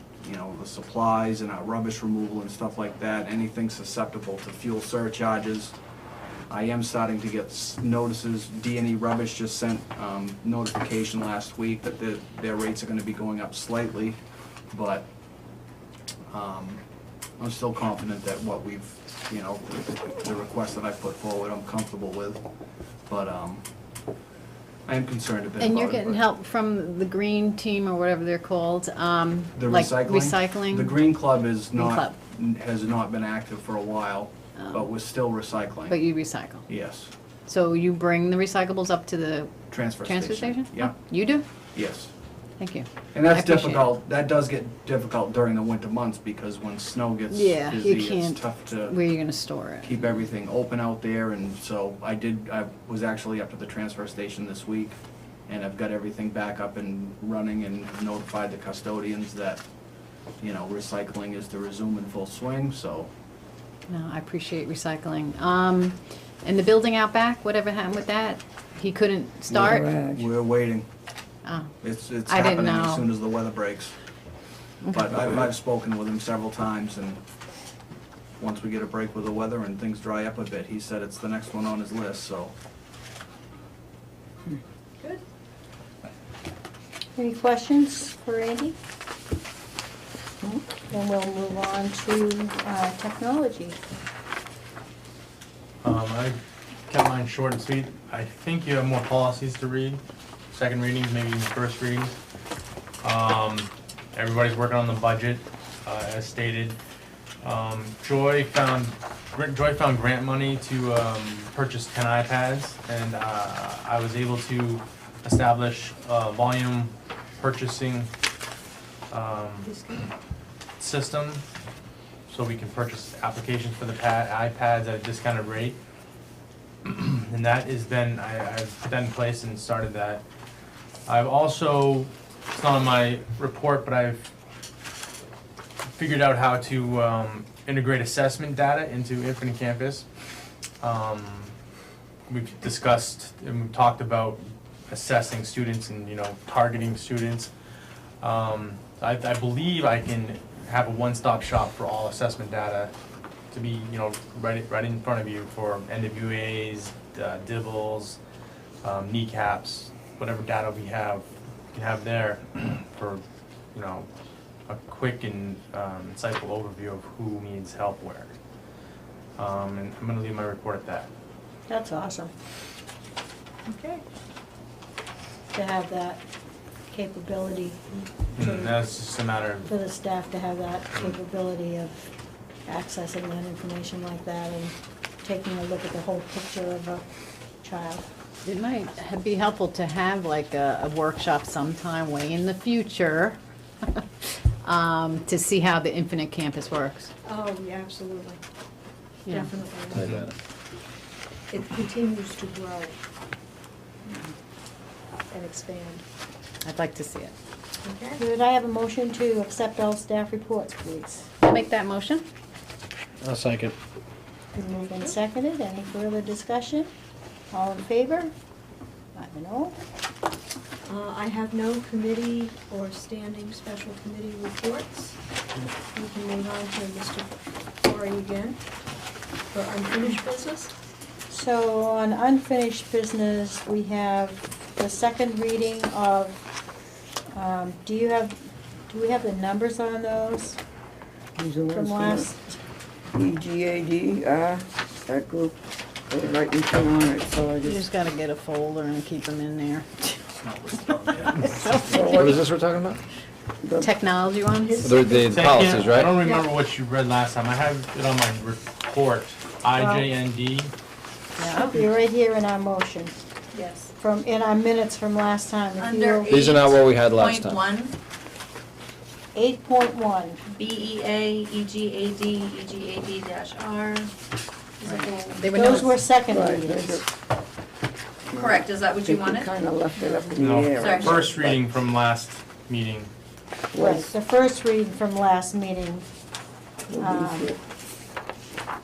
you know, the supplies and our rubbish removal and stuff like that, anything susceptible to fuel surcharges. I am starting to get s- notices, D and E Rubbish just sent, um, notification last week that their, their rates are gonna be going up slightly, but, um, I'm still confident that what we've, you know, the request that I put forward, I'm comfortable with, but, um, I am concerned a bit about it. And you're getting but- help from the green team or whatever they're called, um, The like recycling? recycling? The Green Club is Green not, Club. Oh. n- has not been active for a while, but we're still But recycling. you recycle. Yes. So you bring the recyclables up to the Transfer station. transfer station? Yeah, You do? yes. Thank you. And I that's appreciate it. difficult, that does get difficult during the winter months because when snow gets Yeah, you busy, can't- it's tough Where to are you gonna store it? keep everything open out there. And so I did, I was actually up to the transfer station this week and I've got everything back up and running and notified the custodians that, you know, recycling is to resume in full swing, so No, I appreciate recycling. Um, and the building out back, whatever happened with that? He couldn't start? Garage. We're waiting. Oh, It's, it's I didn't happening as know. soon as the weather breaks. But I've, I've spoken with him several times, and once we get a break with the weather and things dry up a bit, he said it's the next one on his list, so. Any questions for Andy? Then we'll move on to uh, technology. Um, I kept mine short and sweet. I think you have more policies to read, second readings, maybe even first readings. Um, everybody's working on the budget, uh, as stated. Um, Joy found, Gr- Joy found grant money to, um, purchase ten iPads, and, uh, I was able to establish, uh, volume purchasing, um, system, so we can purchase applications for the pad, iPads at a discounted rate. And that is then, I, I've put that in place and started that. I've also, it's not on my report, but I've figured out how to, um, integrate assessment data into Infinite Campus. Um, we've discussed and we've talked about assessing students and, you know, targeting students. Um, I, I believe I can have a one-stop shop for all assessment data to be, you know, right, right in front of you for NWAs, uh, DIBELs, um, kneecaps, whatever data we have, we can have there for, you know, a quick and um, insightful overview of who needs help where. Um, and I'm gonna leave my report at that. That's awesome. Okay. To have that capability, And Mm-hmm. that's just a matter for of, the staff to have that capability of accessing that information like that and taking a look at the whole picture of a child. It might ha- be helpful to have like a, a workshop sometime way in the future, um, to see how the Infinite Campus works. Oh, yeah, absolutely, you know? definitely. It continues to grow and expand. I'd like to see it. Okay. Could I have a motion to accept all staff reports, please? I'll make that motion. I'll second. Been moved and seconded, any further discussion? All in favor? Five and oh. Uh, I have no committee or standing special committee reports. We can move on to Mr. Corey again for unfinished business. So on unfinished business, we have the second reading of, um, do you have, do we have the numbers on those These are from last? EGAD, uh, that group, they're right in front on it, so I You just. just gotta get a folder and keep them in there. It's not listed on there. What is this we're talking about? the- Technology ones? The, the Say, I can't- policies, I don't right? remember what you read last time. I have it on my report, IJND. Yeah. They're right here in our motion, Yes. from, in our minutes from last time. If you- Under These are not what we had last Point time. one, Eight point one, B E A, E G A D, E G A D dash R. Is it the- They those notes. were second Right, readings. that's Correct, is that what you wanted? Kind of left it up in the No, air. Sorry. First reading from last meeting. Right, the first reading from last meeting. Um,